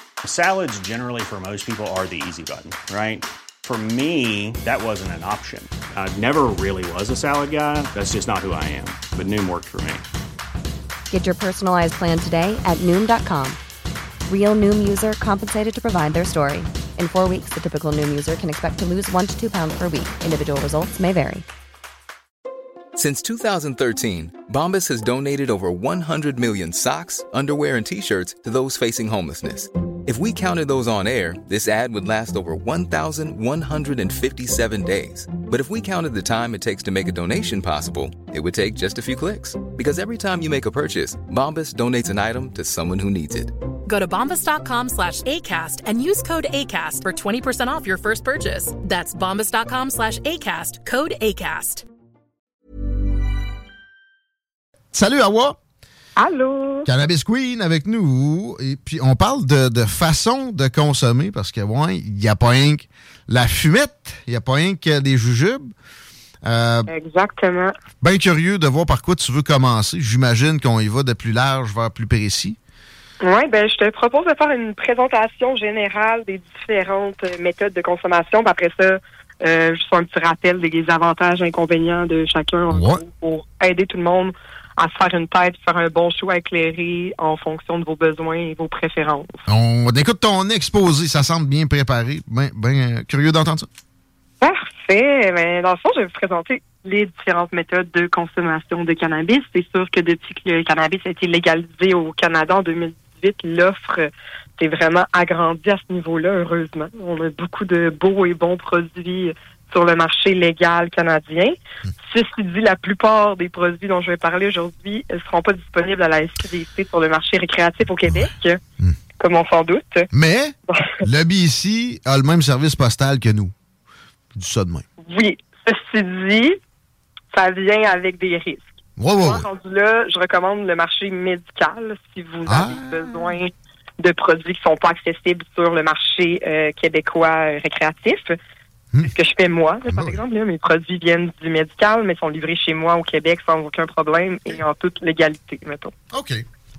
Salads, generally, for most people, are the easy button, right? For me, that wasn't an option. I never really was a salad guy. That's just not who I am. But Noom worked for me. Get your personalized plan today at Noom.com. Real Noom user compensated to provide their story. In four weeks, the typical Noom user can expect to lose one to two pounds per week. Individual results may vary. Since 2013, Bombas has donated over 100 million socks, underwear, and t shirts to those facing homelessness. If we counted those on air, this ad would last over 1,157 days. But if we counted the time it takes to make a donation possible, it would take just a few clicks. Because every time you make a purchase, Bombas donates an item to someone who needs it. Go to bombas.com slash ACAST and use code ACAST for 20% off your first purchase. That's bombas.com slash ACAST, code ACAST. Salut Awa! Allô? Cannabis Queen avec nous. Et puis, on parle de, de façon de consommer parce que, ouais, il n'y a pas rien que la fumette, il n'y a pas rien que des jujubes. Euh, Exactement. Bien curieux de voir par quoi tu veux commencer. J'imagine qu'on y va de plus large vers plus précis. Oui, ben je te propose de faire une présentation générale des différentes euh, méthodes de consommation. Puis après ça, euh, juste un petit rappel des avantages et inconvénients de chacun Ouais. pour aider tout le monde à se faire une tête, faire un bon choix éclairé en fonction de vos besoins et vos préférences. On écoute ton exposé, ça semble bien préparé. Bien bien, euh, curieux d'entendre ça. Parfait. Ben, dans le fond, je vais vous présenter les différentes méthodes de consommation de cannabis. C'est sûr que depuis que le cannabis a été légalisé au Canada en 2018, l'offre s'est vraiment agrandie à ce niveau-là, heureusement. On a beaucoup de beaux et bons produits sur le marché légal canadien. Ceci dit, la plupart des produits dont je vais parler aujourd'hui ne seront pas disponibles à la SQDC sur le marché récréatif au Québec, comme on s'en doute. Mais le BC a le même service postal que nous. Dis ça de même. Oui, ceci dit, ça vient avec des risques. Rendu là, je recommande le marché médical si vous Ah. avez besoin de produits qui sont pas accessibles sur le marché euh, québécois euh, récréatif. Hmm. C'est ce que je fais moi, là, Ah par exemple. là? mes produits viennent du médical, mais sont livrés chez moi au Québec sans aucun problème et en toute légalité, mettons. OK.